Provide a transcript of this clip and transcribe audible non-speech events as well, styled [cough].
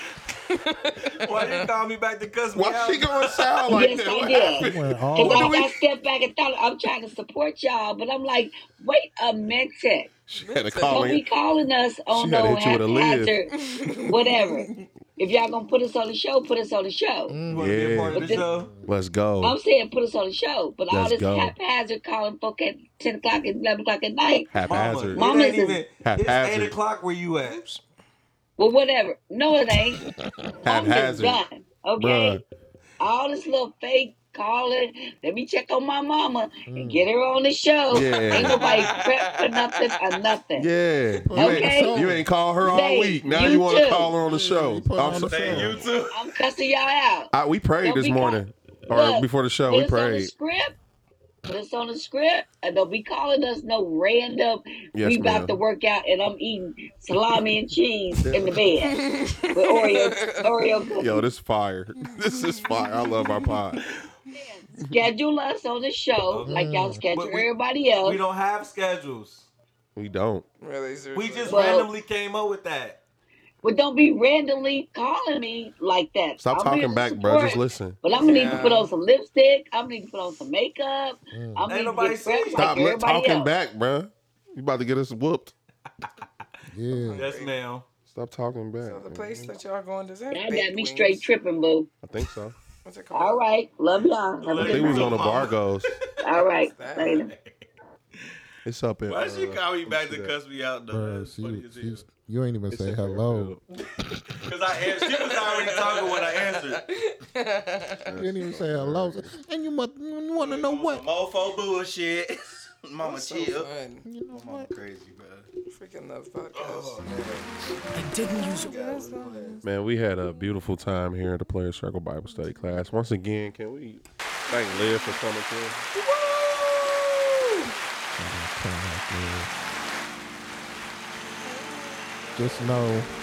Why you call me back to cuss me Why out? she gonna sound like yes, that? I What did. happened? Went Because Oh. all- I, I stepped back and thought I'm trying to support y'all, but I'm like, wait a minute. She had a Don't be calling. calling us on She had to no hit you with a lid. haphazard, whatever. If y'all gonna put us on the show, put us on the show. Mm, You wanna be a part of Yeah. the show? Let's go. I'm saying put us on the show, but all Oh. Let's this go. haphazard calling folk at 10 o'clock and 11 o'clock at night, Haphazard. Mama Mama, it ain't is- even, it's Haphazard. 8 o'clock where you at. well, whatever. No, it ain't. I'm just Haphazard. done, okay? All this little fake calling, let me check on my mama and get her on the show. Mm. Yeah. Ain't nobody prep [laughs] for nothing or nothing. Yeah. You, ain't, Okay. you ain't called her all Babe, week. Now you you, want to too. call her on the show. you put her I'm on so- the show. You too. I'm cussing y'all out. I, we prayed Don't this be call- morning. Or Look, before the show, Put we us on the prayed. script. Put us on the script. And don't be calling us no random. Yes, we about ma'am. to work out, and I'm eating salami and cheese in the bed [laughs] with Oreo, [laughs] Oreo cookies. Yo, this is fire. [laughs] This is fire. I love our pod. schedule us on the show like Mm. y'all schedule But we- everybody else. We don't have schedules. We don't. Really, seriously. We just Well- randomly came up with that. but don't be randomly calling me like that. Stop I'm here talking to back, bro. Just support, listen. But I'm gonna need to Yeah. put on some lipstick. I'm gonna need to put on some makeup. I'm Ain't gonna nobody get dressed seen. like Mm. Stop li- everybody talking else. back, bro. You about to get us whooped. [laughs] yeah. Yes, ma'am. Stop talking back. So the man. place that y'all going does that? That baked got me wings? straight tripping, boo. I think so. What's it called? All right, love y'all. Have a I good think we was night. on the Bargos. All right, later. It's up in. Why she uh, call me let back see to that. cuss me out though? Bruh, That's funny as she, hell. she's, you ain't even say hello. Cause I answered. She was already talking when I answered. [laughs] You [laughs] didn't even say hello. [laughs] And you, must, you want to know what? Mofo bullshit. [laughs] Mama So chill. fun. You know Mama what? crazy, bro. Freaking love podcast. I didn't use your Man, we had a beautiful time here at the Player Circle Bible Study class. Once again, can we thank Liv for coming through? Just know.